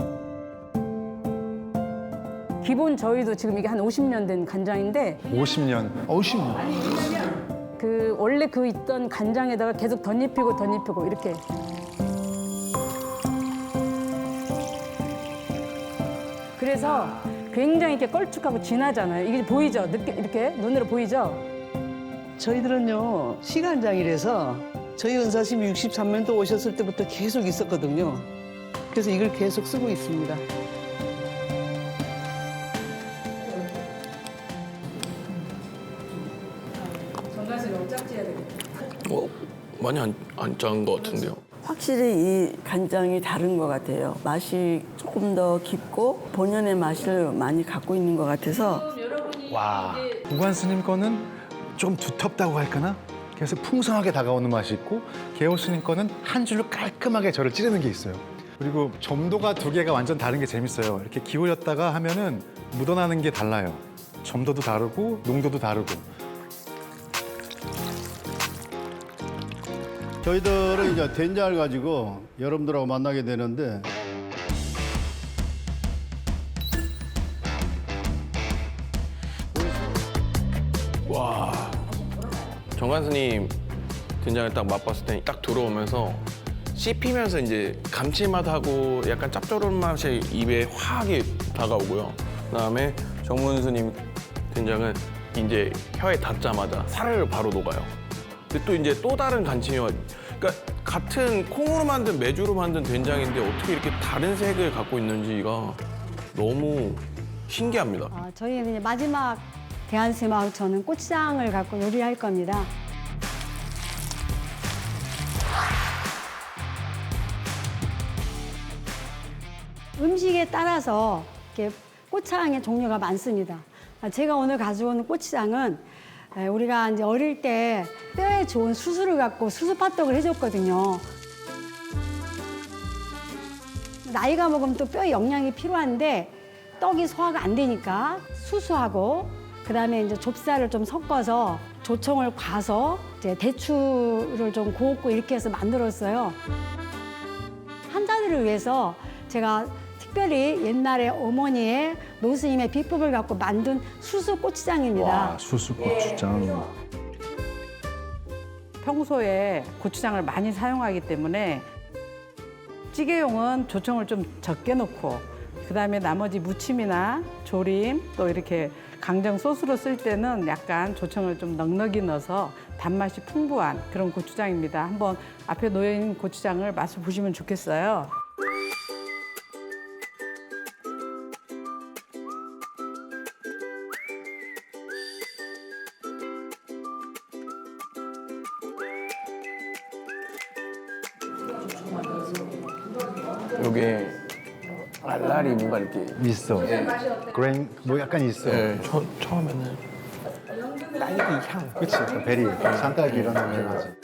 기본 저희도 지금 이게 한 50년 된 간장인데 50년. 50년. 그 원래 그 있던 간장에다가 계속 덧입히고 덧입히고 이렇게 그래서 굉장히 이렇게 걸쭉하고 진하잖아요. 이게 보이죠? 느끼, 이렇게 눈으로 보이죠? 저희들은요 시간장이라서 저희 은사님이 63년도 오셨을 때부터 계속 있었거든요. 그래서 이걸 계속 쓰고 있습니다. 어, 많이 안, 안 짠 것 같은데요. 확실히 이 간장이 다른 것 같아요. 맛이 조금 더 깊고 본연의 맛을 많이 갖고 있는 것 같아서 와. 무관 스님 거는 좀 두텁다고 할까나? 그래서 풍성하게 다가오는 맛이 있고 개호 스님 거는 한 줄로 깔끔하게 저를 찌르는 게 있어요. 그리고 점도가 두 개가 완전 다른 게 재밌어요. 이렇게 기울였다가 하면은 묻어나는 게 달라요. 점도도 다르고 농도도 다르고. 저희들은 이제 된장을 가지고 여러분들하고 만나게 되는데 정관 스님 된장을 딱 맛봤을 때 딱 들어오면서 씹히면서 이제 감칠맛하고 약간 짭조름 맛이 입에 확이 다가오고요. 그다음에 정문 스님 된장은 이제 혀에 닿자마자 살을 바로 녹아요. 근데 또 이제 또 다른 감칠맛. 그러니까 같은 콩으로 만든 메주로 만든 된장인데 어떻게 이렇게 다른 색을 갖고 있는지가 너무 신기합니다. 어, 저희는 이제 마지막 대한스님하고 저는 꽃장을 갖고 요리할 겁니다. 음식에 따라서 이렇게 꽃향의 종류가 많습니다. 아, 제가 오늘 가져온 에, 우리가 이제 어릴 때 뼈에 좋은 수수를 갖고 수수팥떡을 해줬거든요. 나이가 먹으면 또 뼈에 영양이 필요한데 떡이 소화가 안 되니까 수수하고 그다음에 이제 좁쌀을 좀 섞어서 조청을 과서 이제 대추를 좀 고웠고 이렇게 해서 만들었어요. 환자들을 위해서 제가 특별히 옛날에 어머니의 노스님의 비법을 갖고 만든 수수 고추장입니다. 와 수수 고추장. 평소에 고추장을 많이 사용하기 때문에 찌개용은 조청을 좀 적게 넣고 그다음에 나머지 무침이나 조림 또 이렇게 강정 소스로 쓸 때는 약간 조청을 좀 넉넉히 넣어서 단맛이 풍부한 그런 고추장입니다. 한번 앞에 놓여 있는 고추장을 맛을 보시면 좋겠어요. 요게 알알이 뭔가 이렇게 있어. 그레인 뭐 약간 있어. 예, 처, 처음에는 딸기 향. 그치 베리 산딸기 이런 냄새 나지.